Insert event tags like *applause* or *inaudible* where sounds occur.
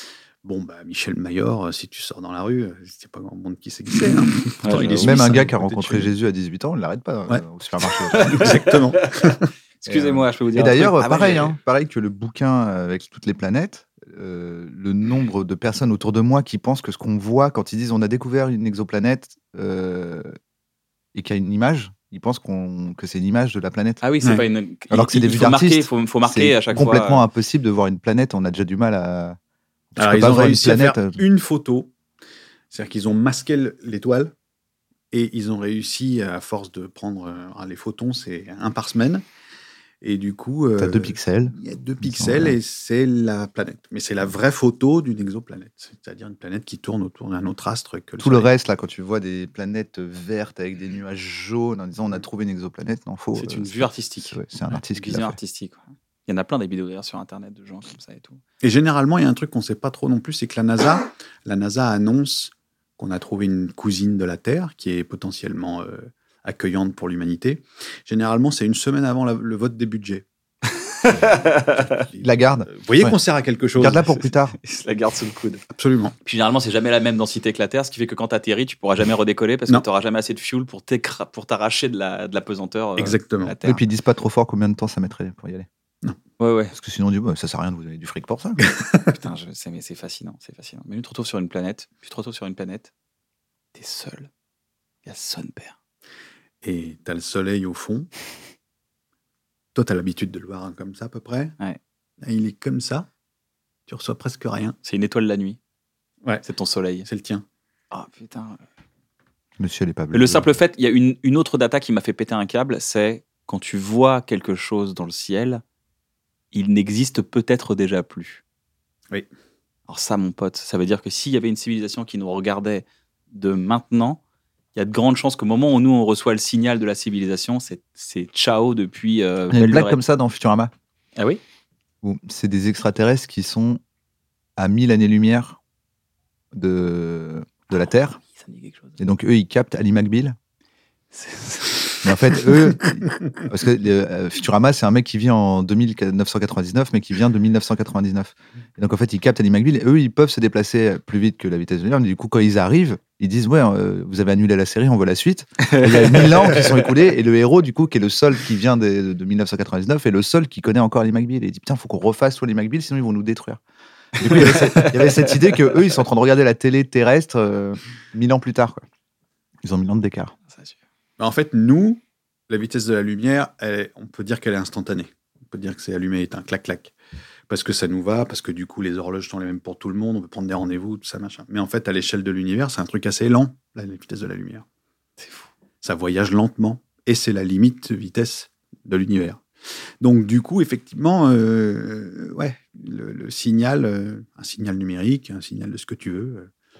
Bon, bah, Michel Mayor, euh, si tu sors dans la rue, euh, c'est pas grand monde qui sait qui c'est. hein. *laughs* Pourtant, Ouais, j'avoue. il est suisse, Euh, Même un hein, gars qui a peut-être rencontré chez lui. Jésus à 18 ans, il l'arrête pas euh, Ouais. au *laughs* supermarché. Exactement. Excusez-moi, je peux vous dire. Et un truc. d'ailleurs, Ah ouais, pareil, j'ai- hein, pareil que le bouquin euh, avec toutes les planètes, euh, le nombre de personnes autour de moi qui pensent que ce qu'on voit quand ils disent on a découvert une exoplanète euh, et qu'il y a une image, ils pensent qu'on- que c'est une image de la planète. Ah oui, c'est Ouais. pas une. Alors que c'est il- des il vues faut marquer, d'artistes. faut, faut marquer C'est à chaque fois. euh, complètement impossible de voir une planète, on a déjà du mal à. Tu Alors, peux ils pas ont voir une réussi à faire planète, euh, une photo. C'est-à-dire qu'ils ont masqué l- l'étoile et ils ont réussi, à force de prendre euh, les photons, c'est un par semaine. Et du coup, T'as euh, deux pixels. il y a deux me pixels semble. et c'est la planète. Mais c'est la vraie photo d'une exoplanète, c'est-à-dire une planète qui tourne autour d'un autre astre que le Tout le Soleil. reste, là, quand tu vois des planètes vertes avec des nuages jaunes en disant on a trouvé une exoplanète, non, faux. C'est euh, une vue artistique. ouais, C'est un artiste Une qui vision l'a fait. artistique. quoi. Il y en a plein des vidéos d'ailleurs sur internet de gens comme ça *laughs* et tout. Et généralement, il y a un truc qu'on ne sait pas trop non plus, c'est que la NASA, la NASA annonce qu'on a trouvé une cousine de la Terre qui est potentiellement euh, accueillante pour l'humanité. Généralement, c'est une semaine avant la- le vote des budgets. Euh, La garde. Vous voyez Ouais. qu'on sert à quelque chose. Garde-la pour plus tard. Ils se la gardent sous le coude. Absolument. Puis généralement, c'est jamais la même densité que la Terre, ce qui fait que quand t'atterris, tu pourras jamais redécoller parce Non. que t'auras jamais assez de fuel pour t'écra- pour t'arracher de la, de la pesanteur. euh, de Exactement. La Terre. Et puis ils disent pas trop fort combien de temps ça mettrait pour y aller. Ouais, ouais. Parce que sinon, on dit, bah, ça sert à rien de vous donner du *laughs* fric pour ça. Putain, je sais, mais c'est fascinant, c'est fascinant. Mais tu te retrouves sur une planète, tu te retrouves sur une planète, t'es seul. Il y a Sonpère. Et tu as le soleil au fond. Toi, tu as l'habitude de le voir hein, comme ça à peu près. Ouais. Là, il est comme ça. Tu reçois presque rien. C'est une étoile la nuit. Ouais. C'est ton soleil. C'est le tien. Ah putain. Monsieur, elle est pas bleue. Le simple fait, il y a une, une autre data qui m'a fait péter un câble, c'est quand tu vois quelque chose dans le ciel, il n'existe peut-être déjà plus. Oui. Alors ça, mon pote, ça veut dire que s'il y avait une civilisation qui nous regardait de maintenant, il y a de grandes chances qu'au moment où nous, on reçoit le signal de la civilisation, c'est- c'est ciao depuis... euh, Il y a une belle blague lurette. comme ça dans Futurama. Ah oui où C'est des extraterrestres qui sont à 1000 années-lumière de, de la Terre. Ça me dit quelque chose. Et donc, eux, ils captent Ali McBeal. C'est- Mais en fait, eux. Parce que euh, Futurama, c'est un mec qui vit en 2999, mais qui vient de 1999. Et donc, en fait, ils captent Ali McBeal. Et eux, ils peuvent se déplacer plus vite que la vitesse de lumière. Mais du coup, quand ils arrivent, ils disent Ouais, euh, vous avez annulé la série, on voit la suite. Et Il y a 1000 ans qui sont écoulés. Et le héros, du coup, qui est le seul qui vient de, de 1999, est le seul qui connaît encore Ali McBeal. Et il dit Putain, faut qu'on refasse tous les McBeal, sinon ils vont nous détruire. Du coup, il y avait cette, il y avait cette idée que eux, ils sont en train de regarder la télé terrestre euh, 1000 ans plus tard. quoi. Ils ont 1000 ans de décart. Ça, c'est- Bah, En fait, nous, la vitesse de la lumière, elle est- on peut dire qu'elle est instantanée. On peut dire que c'est allumé et éteint, clac, clac. Parce que ça nous va, parce que du coup, les horloges sont les mêmes pour tout le monde, on peut prendre des rendez-vous, tout ça, machin. Mais en fait, à l'échelle de l'univers, c'est un truc assez lent, la la vitesse de la lumière. c'est fou. Ça voyage lentement. Et c'est la limite de vitesse de l'univers. Donc, du coup, effectivement, euh, ouais, le, le signal, euh, un signal numérique, un signal de ce que tu veux, euh,